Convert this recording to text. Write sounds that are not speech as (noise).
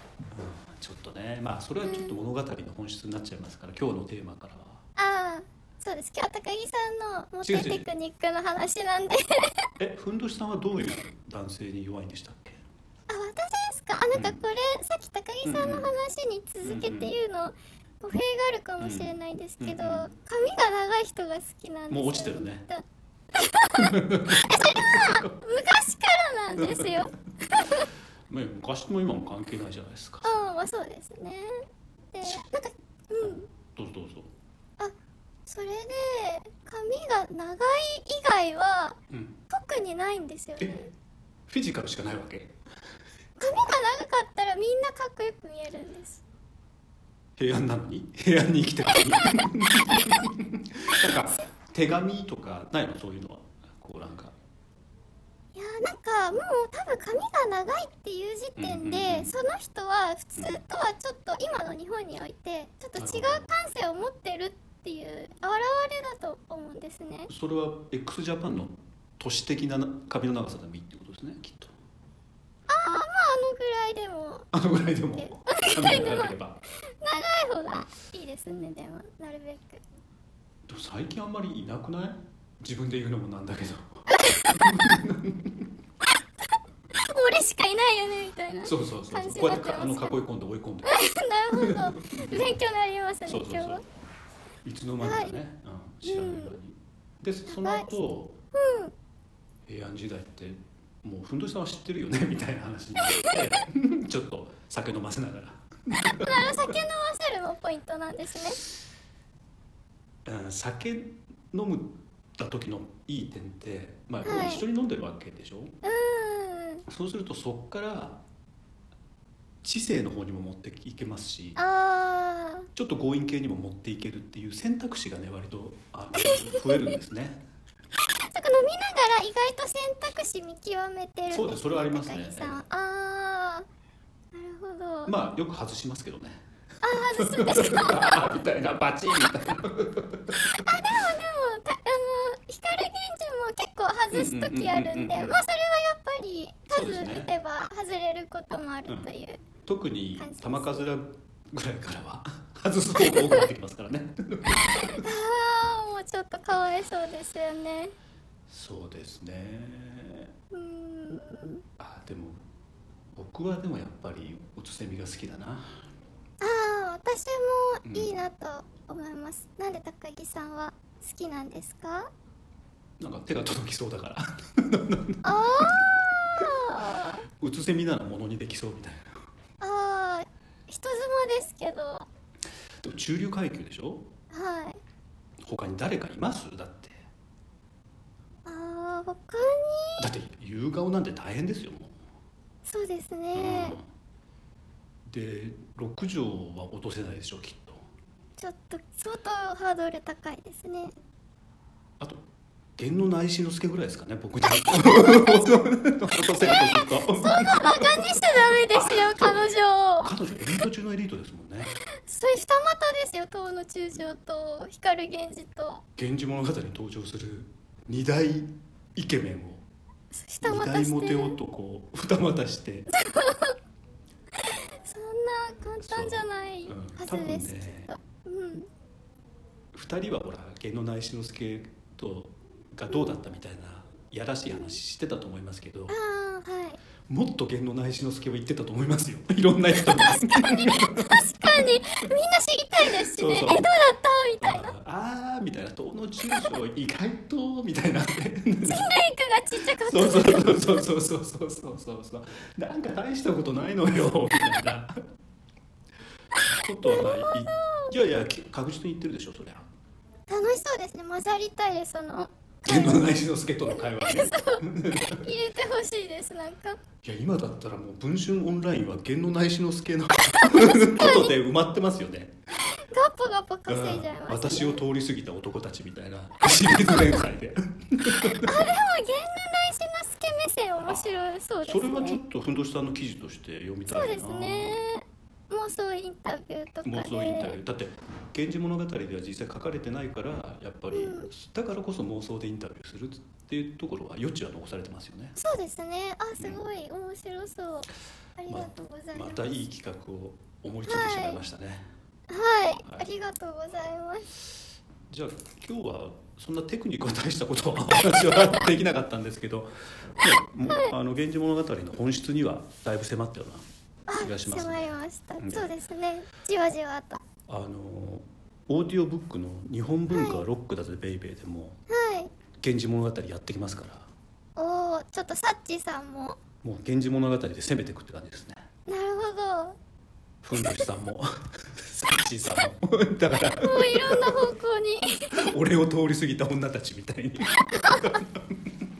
ちょっとねまあそれはちょっと物語の本質になっちゃいますから今日のテーマからは。ああそうです今日は高木さんのモ違うテ違う違テうクニックの話なんでえふんどしさんはどういう男性に弱いんでしたっけ (laughs) あ私ですかあなんかこれ、さっき高木さんの話に続けて言うの語弊があるかもしれないですけど、うんうん髪が長い人が好きなんですよもう落ちてるねだ (laughs) それは昔からなんです (laughs) よまあ昔も今も関係ないじゃないですかああまあそうですねでなんかうんどうぞどうぞそれで髪が長い以外はうん特にないんですよねえフィジカルしかないわけ髪が長かったらみんなかっこよく見えるんです平安なのに平安に生きてるのになんか手紙とかないのそういうのはこうなんかいやーなんかもう多分髪が長いっていう時点で、うんうんうんその人は普通とはちょっと今の日本においてちょっと違う感性を持ってるっていう現れだと思うんですねそれは x ジャパンの都市的な髪の長さでもいいってことですねきっとああまああのぐらいでもあのぐらいでも髪が長ければ長い方がいいですねでもなるべくでも最近あんまりいなくない自分で言うのもなんだけど俺しかいないよねみたいな (laughs) そうそうそう感そじうにこうなやっっててますあの囲い込んで追い込んでなるほど勉強になりますねそう今そうそ日うはいつの間にかね、うん、知らない間に、でその後、平安時代ってもうふんどしさんは知ってる (laughs) よねみたいな話になってちょっと酒飲ませながあの酒飲ませるもポイントなんですねら、うん、酒飲むた時のいい点って、まあはい一緒に飲んでるわけでしょうーんそうするとそっから知性の方にも持っていけますしあちょっと強引系にも持っていけるっていう選択肢がね割とあの増えるんですね。 (laughs) ーそっか飲みながら意外と選択肢見極めてるんそうですそれはありますね高木さんあーなるほど、まあよく外しますけどね。ああみたいなバチンみたいな。でもたあの光源氏も結構外す時あうるんでんうんうんうんうんまあそれはやっぱりそうです数ね打てば外れることもあるという特に玉数らぐらいからは外す方が多くなってきますからね。ああもうちょっとかわいそうですよねそうですね。うーんあでも僕はでもやっぱりうつせみが好きだな。ああ私もいいなと思います、なんで高木さんは好きなんですかなんか手が届きそうだから。ああうつせみならものにできそうみたいな。ああ人妻ですけどはでも中流階級でしょ。い他に誰かいますだって。ああ他にだって夕顔なんて大変ですよもう。そうですうんね、で六条は落とせないでしょきっと。ちょっと相当ハードル高いですねあと源の内之助ぐらいですかね僕に落とせるとするとバカにしちゃダメですよ彼女を彼女エリート中のエリートですもんねそれ二股ですよ遠野中将と光源氏と「源氏物語」に登場する二大イケメンを二二股大モしてテる男を二股して、そんな簡単じゃないうんは多ず分ですけねど、うんうん2人はほら源内志之助とがどうだったみたいなやらしい話してたと思いますけど、ああはいもっと源内志之助は言ってたと思いますよ (laughs) いろんな人に確かにみんな知りたいですしそうそうねえどうだったみたいなあーみたいな「東の中将意外と」みたいな (laughs) メイクがちっちゃかったそうそうそうそうそうそうそうそうそうなんか大したことないのよみたいなことはまあいいやいやき確実に言ってるでしょそりゃ楽しそうですね混ざりたいですその源内志之助との会話ね入れてほしいですなんかいや今だったらもう「文春オンライン」は源内志之助のことで埋まってますよねガポガポ稼いじゃいます、ね、私を通り過ぎた男たちみたいなシリーズ連載ででも源内志之助目線面白いそうですそねれはちょっとふんどしさんの記事として読みたそういでなすね妄想インタビューとかで妄想インタビューだって「源氏物語」では実際書かれてないからやっぱり、うんだからこそ妄想でインタビューするっていうところは余地は残されてますよねそうですねあすごい面白そう、ありがとうございま、ますたいい企画を思いついてしまいましたね、はい、はいありがとうございますじゃあ今日はそんなテクニックは大したことは私はできなかったんですけど、ねもうあの源氏物語の本質にはだいぶ迫ったような気がします、迫りました、うんそうですねじわじわとはあのオーディオブックの「日本文化はロックだぜベイベー」でもい「源氏物語」やってきますからおおちょっとサッチさんももう「源氏物語」で攻めていくって感じですねなるほふんどしさんも (laughs) サッチーさんもだからどもういろんな方向に通り俺を通り過ぎた女たちみたいに過ぎてちょっと